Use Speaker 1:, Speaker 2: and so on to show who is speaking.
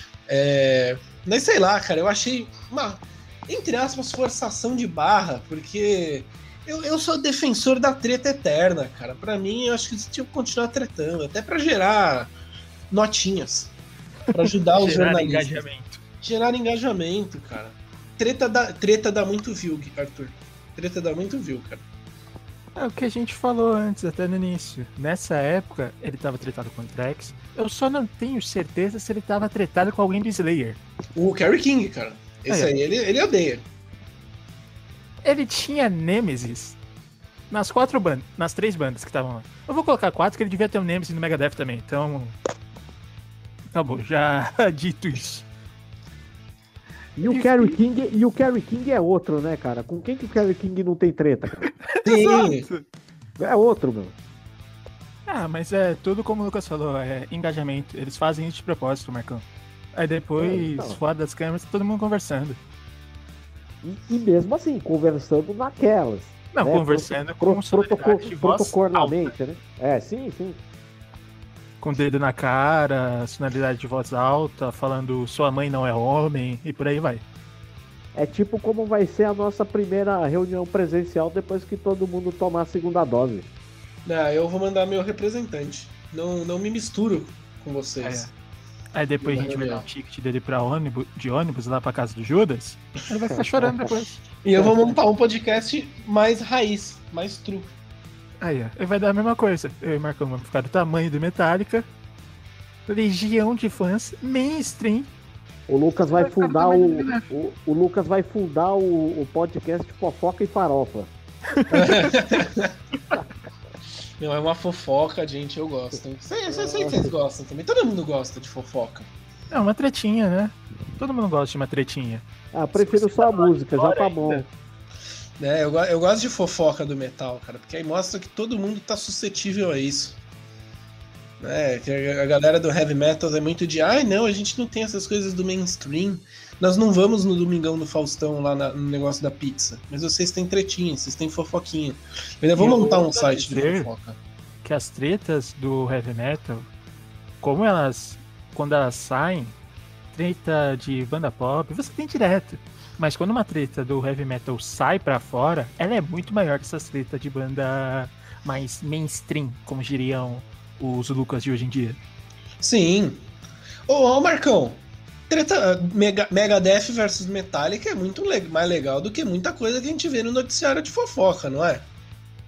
Speaker 1: É... Mas sei lá, cara, eu achei uma entre aspas, forçação de barra, porque eu, eu sou defensor da treta eterna, cara. Para mim, eu acho que eles tinham que continuar tretando, até para gerar notinhas, para ajudar os gerar jornalistas. Engajamento. Gerar engajamento, cara. Treta dá, treta dá muito view, Arthur. Treta dá muito view, cara.
Speaker 2: É o que a gente falou antes, até no início. Nessa época, ele tava tretado com o Trex. Eu só não tenho certeza se ele tava tretado com alguém do Slayer.
Speaker 1: O Kerry King, cara. Esse aí, aí ele, ele odeia.
Speaker 2: Ele tinha Nemesis nas quatro bandas, nas três bandas que estavam lá. Eu vou colocar quatro, que ele devia ter um Nemesis no Megadeth também, então. Bom, já dito isso.
Speaker 3: E o Kerry King, e o Kerry King é outro, né, cara? Com quem que o Kerry King não tem treta? Cara?
Speaker 1: Sim.
Speaker 3: É outro, meu.
Speaker 2: Ah, mas é tudo como o Lucas falou, é engajamento. Eles fazem isso de propósito, Marcão. Aí depois,
Speaker 3: É, então.
Speaker 2: fora das câmeras, todo mundo conversando.
Speaker 3: E, e mesmo assim, conversando naquelas.
Speaker 2: Não,
Speaker 3: né?
Speaker 2: conversando
Speaker 3: Pro-
Speaker 2: com
Speaker 3: protoco-
Speaker 2: sonoridade de voz alta,
Speaker 3: protocolamente, né? É, sim, sim.
Speaker 2: com o dedo na cara, sonoridade de voz alta, falando sua mãe não é homem e por aí vai.
Speaker 3: É tipo como vai ser a nossa primeira reunião presencial depois que todo mundo tomar a segunda dose.
Speaker 1: Não, eu vou mandar meu representante. Não, não me misturo com vocês.
Speaker 2: Aí depois a gente vai dar um ticket dele pra ônibus, de ônibus lá pra casa do Judas. Ele vai ficar chorando depois.
Speaker 1: E eu vou montar um podcast mais raiz, mais true.
Speaker 2: Aí, ó. Ele vai dar a mesma coisa. Eu e o Marcão vamos ficar do tamanho do Metallica. Legião de fãs, mainstream.
Speaker 3: O Lucas vai
Speaker 2: Vai
Speaker 3: fundar o, o, o Lucas vai fundar o, o podcast Fofoca e Farofa.
Speaker 1: Não, é uma fofoca, gente, eu gosto. Sei, sei, sei que vocês gostam também. Todo mundo gosta de fofoca.
Speaker 2: É uma tretinha, né? Todo mundo gosta de uma tretinha.
Speaker 3: Ah, prefiro só a música, já tá bom.
Speaker 1: É, eu, eu gosto de fofoca do metal, cara, porque aí mostra que todo mundo tá suscetível a isso. É, que a a galera do heavy metal é muito de, ai não, a gente não tem essas coisas do mainstream. Nós não vamos no Domingão do Faustão lá na- no negócio da pizza. Mas vocês têm tretinha, vocês têm fofoquinha. Eu ainda vou
Speaker 2: eu
Speaker 1: montar um site de fofoca.
Speaker 2: Que as tretas do heavy metal, como elas, quando elas saem, treta de banda pop, você tem direto. Mas quando uma treta do heavy metal sai pra fora, ela é muito maior que essas tretas de banda mais mainstream, como diriam os Lucas de hoje em dia.
Speaker 1: Sim. Ô, ô Marcão, treta Mega, Megadeth versus Metallica é muito le- mais legal do que muita coisa que a gente vê no noticiário de fofoca, não é?